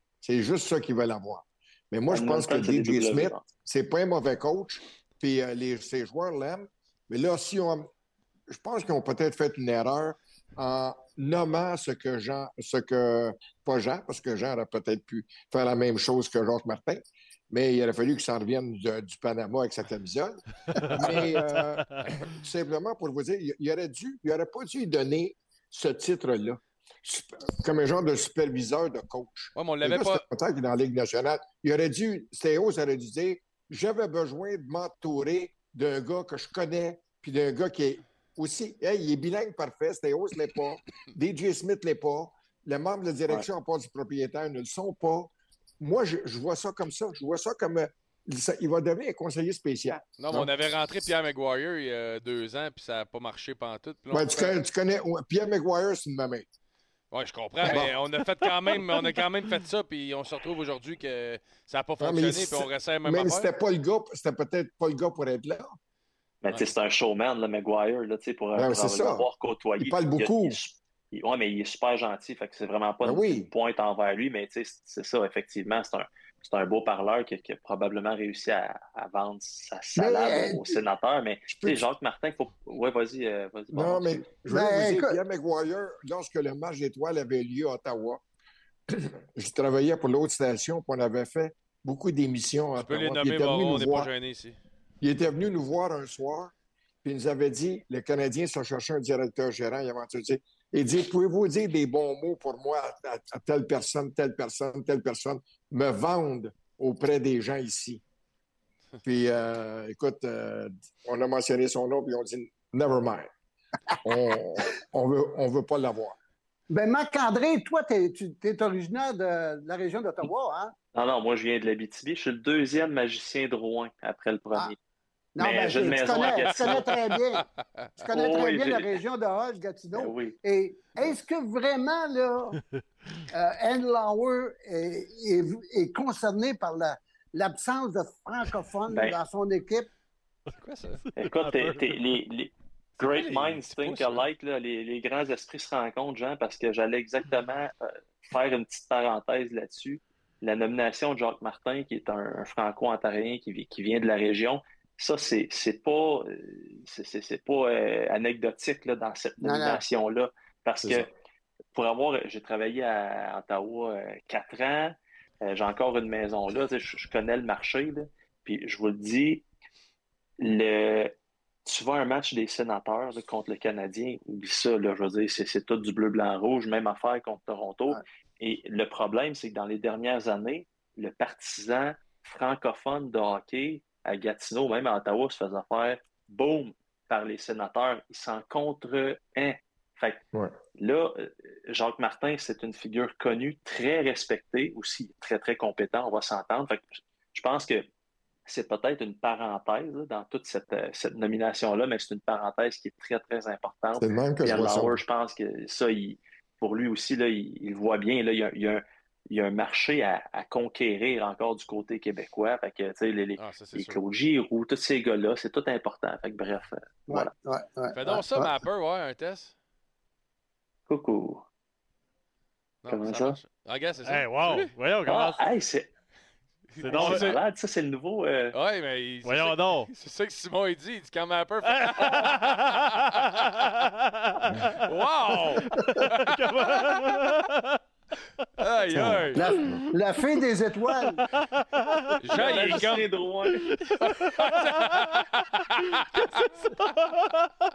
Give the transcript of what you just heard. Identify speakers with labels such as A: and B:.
A: C'est juste ça qu'ils veulent avoir. Mais moi, je pense que DJ Smith, c'est pas un mauvais coach, puis euh, les, ses joueurs l'aiment. Mais là, si on. Je pense qu'ils ont peut-être fait une erreur en nommant ce que Jean. ce que. Pas Jean, parce que Jean aurait peut-être pu faire la même chose que Jacques Martin. Mais il aurait fallu qu'il s'en revienne de- du Panama avec sa camisole. Mais euh, tout simplement pour vous dire, il, il aurait dû, il aurait pas dû donner ce titre-là. Comme un genre de superviseur de coach.
B: Ouais, mais on l'avait pas...
A: ça dans la Ligue nationale. Il aurait dû, Stéos aurait dû dire j'avais besoin de m'entourer d'un gars que je connais, puis d'un gars qui est aussi. Hey, il est bilingue parfait, Stéos ne l'est pas. DJ Smith ne l'est pas. Les membres de la direction, à part du propriétaire, ne le sont pas. Moi, je, je vois ça comme ça. Je vois ça comme. euh, ça- il va devenir un conseiller spécial.
B: Non, mais on avait rentré Pierre Maguire il y a deux ans, puis ça n'a pas marché pendant tout.
A: Ouais, tu, connais, tu connais- ouais, Pierre Maguire, c'est une mamie.
B: Ouais, je comprends, mais on a fait quand même, on a quand même fait ça, puis on se retrouve aujourd'hui que ça n'a pas
A: Ouais, mais
B: fonctionné, puis on la même
A: Même si
B: affaire.
A: c'était pas le gars, c'était peut-être pas le gars pour être là.
C: Mais tu sais, c'est un showman, le Maguire, là, tu sais, pour,
A: Ben,
C: pour l'avoir côtoyé.
A: Il parle beaucoup.
C: il il- ouais, mais il est super gentil, fait que c'est vraiment pas
A: Ben
C: une,
A: oui.
C: pointe envers lui, mais tu sais, c'est- ça, effectivement, c'est un, c'est un beau parleur qui, a- qui a probablement réussi à, à vendre sa salade au sénateur, mais tu sais, Jacques Martin, faut... Ouais, vas-y, euh, vas-y.
A: Non, mais je veux
D: Ben,
A: vous dire, Maguire, lorsque le match d'étoiles avait lieu à Ottawa, je travaillais pour l'autre station, puis on avait fait beaucoup d'émissions à
B: Tu peux les
A: Ottawa.
B: nommer, Baron, on n'est pas gêné ici.
A: Il était venu nous voir un soir, puis il nous avait dit, le Canadien se cherchait un directeur gérant, il avait dit, il dit, pouvez-vous dire des bons mots pour moi à, à- à telle personne, telle personne, telle personne, me vendre auprès des gens ici? Puis, euh, écoute, euh, on a mentionné son nom, puis on dit, never mind. On, on veut, on veut pas l'avoir.
D: Ben, Marc-André, toi, t'es, tu es originaire de, de la région d'Ottawa, hein?
C: Non, non, moi, je viens de l'Abitibi. Je suis le deuxième magicien de Rouen après le premier.
D: Non,
C: Mais
D: ben,
C: j'ai une
D: tu, connais, tu connais très bien. Tu connais
C: Oh,
D: très
C: oui,
D: bien la région de Hall, Gatineau.
C: Ben oui.
D: Et est-ce que vraiment, là, euh, Anne Lauer est, est- est concerné par la- l'absence de francophones
C: Ben,
D: dans son équipe?
B: Quoi ça?
C: Écoute, t'es- t'es- les, les- Great minds think alike, là. Les, les grands esprits se rencontrent, Jean, parce que j'allais exactement euh, faire une petite parenthèse là-dessus. La nomination de Jacques Martin, qui est un, un franco-ontarien qui vient de la région, ça, c'est pas, euh, c'est- pas euh, anecdotique là, dans cette nomination-là. Parce que
A: ça.
C: pour avoir, j'ai travaillé à Ottawa euh, quatre ans, j'ai encore une maison là, tu sais, je, je connais le marché, là. Puis je vous le dis, le, tu à un match des sénateurs là, contre le Canadien, oublie ça, là, je veux dire, c'est, c'est tout du bleu, blanc, rouge, même affaire contre Toronto.
D: Ouais.
C: Et le problème, c'est que dans les dernières années, le partisan francophone de hockey à Gatineau, même à Ottawa, se faisait faire boum par les sénateurs. Ils s'en contre un. Fait que
A: Ouais.
C: là, euh, Jacques Martin, c'est une figure connue, très respectée, aussi très, très compétent, on va s'entendre. Fait que je pense que c'est peut-être une parenthèse là, dans toute cette, euh, cette nomination-là, mais c'est une parenthèse qui est très, très importante.
A: C'est même que je
C: Pierre
A: ça.
C: Lauer, je pense que ça, il- pour lui aussi, là, il, il voit bien, là, il, y a, il y a un, il y a un marché à, à conquérir encore du côté québécois. Fait que, tu sais, les, les,
B: Ah, ça,
C: les. Claude Giroux, tous ces gars-là, c'est tout important. Fait que, bref, euh,
D: Ouais,
C: voilà.
D: ouais, ouais,
B: Fais donc
D: ouais,
B: ça,
D: ouais.
B: Mapper, ouais, un test.
C: Coucou.
B: Non,
C: Comment ça?
B: marche. Ah, regarde, c'est ça.
E: Hey, wow!
B: Salut.
E: Voyons comment
C: Ah, hey, c'est
E: c'est donc.
C: malade, ça, c'est le nouveau. euh,
B: Ouais, mais il-
E: Voyons
B: ça-
E: donc!
B: C'est ça que Simon il dit. Il dit quand Mapper fait. wow! Aïe, aïe!
D: La, la fée des étoiles.
B: Jean, il est comme.